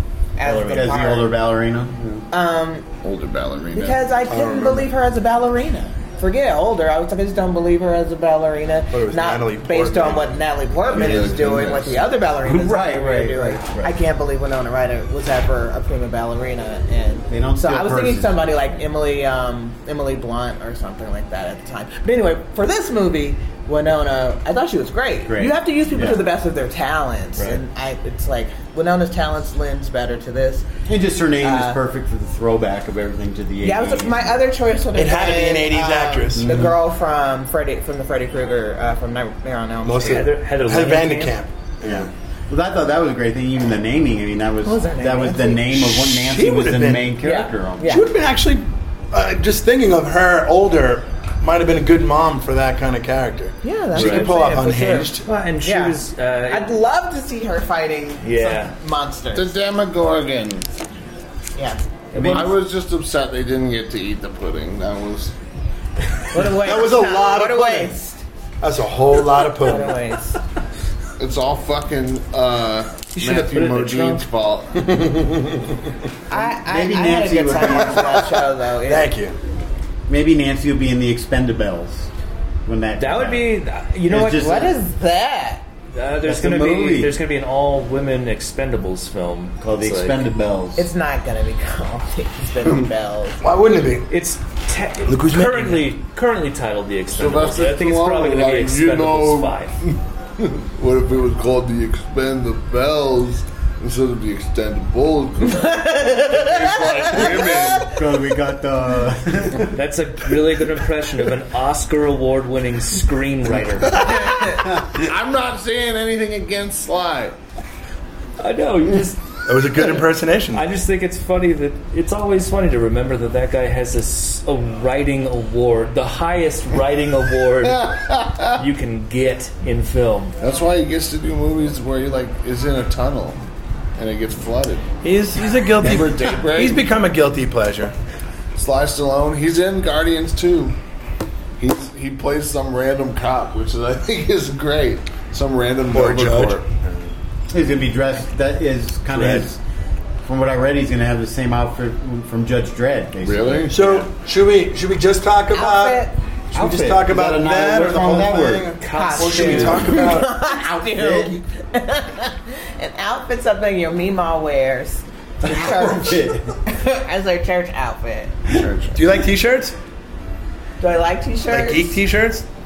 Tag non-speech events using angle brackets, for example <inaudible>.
as ballerina. the As the part. older ballerina. um, Older ballerina. because I couldn't believe her as a ballerina. Forget older. I was like, I just don't believe her as a ballerina. But it was Not Natalie based Portman. on what Natalie Portman Yeah, is doing, yeah. what the other ballerinas <laughs> Right, are right, doing. right, right. I can't believe Winona Ryder was ever a prima ballerina. And They don't so steal I was thinking purses. somebody like Emily um, Emily Blunt or something like that at the time. But anyway, for this movie, Winona, I thought she was great. Great. You have to use people Yeah. to the best of their talents, Right. and I, it's like Winona's talents lends better to this. And just her name Uh, is perfect for the throwback of everything to the 80s. Yeah, it was my other choice would have It had to be an been, 80s um, actress. The girl from Freddy from the Freddy Krueger uh, from Nightmare on Elm Mostly Street. Heather- Heather Langenkamp? Vandekamp. Yeah. Well, I thought that was a great thing. Even the naming. I mean, that was What was her name, that was the Nancy? name of what Nancy She was the would've been- main character Yeah. on. Yeah. She would have been actually. Uh, just thinking of her older might have been a good mom for that kind of character. Yeah, that's she what could I'm pull saying, off for sure. unhinged. Well, and she Yeah. was. I'd Uh, love to see her fighting Yeah. some monsters. the Demogorgon. yeah. I was just upset they didn't get to eat the pudding. That was What a waste. That was a huh? lot What of a pudding. waste. That's a whole <laughs> lot of What a <laughs> pudding. waste. it's all fucking uh, should have Matthew put it in the trunk. Modine's fault. I, I, Maybe I had a Nancy good would- time watching that show, <laughs> though. Yeah. Thank you. Maybe Nancy will be in the Expendables when that. that would be. You know It's what? just- What is that? Uh, there's That's a going to be movie. there's going to be an all women Expendables film called the It's like- Expendables. It's not gonna be <laughs> called Hmm. Spinning <laughs> Bells. Why wouldn't it be? It's te- Look who's making currently currently titled the Expendables. Sylvester I think it's probably going to be Stallone, like, Expendables you know- Five. What if it was called the Expend the Bells instead of the Extended <laughs> Bulls? <laughs> women. Because we got the. <laughs> That's a really good impression of an Oscar award winning <laughs> screenwriter. I'm not saying anything against Sly. I know you just That was a good impersonation. I just think it's funny that it's always funny to remember that that guy has this a writing award, the highest writing <laughs> award you can get in film. That's why he gets to do movies where he like is in a tunnel and it gets flooded. He's he's a guilty. Remember Daybreak? He's become a guilty pleasure. Sly Stallone, he's in Guardians too. He's he plays some random cop, which is, I think is great. Some random Or Nova judge. Corp. He's gonna be dressed. That is kind of Dredd. his. From what I read, he's gonna have the same outfit from Judge Dredd. Basically. Really? So should we should we just talk about Outfit. should we just Outfit. talk Is about that a that noun? or the What's whole wrong with that thing? word? <laughs> Or should we Costume. talk about outfit. <laughs> An outfit, something your mima wears to church as their church outfit. <laughs> Do you like t-shirts? Do I like t-shirts? Like geek t-shirts?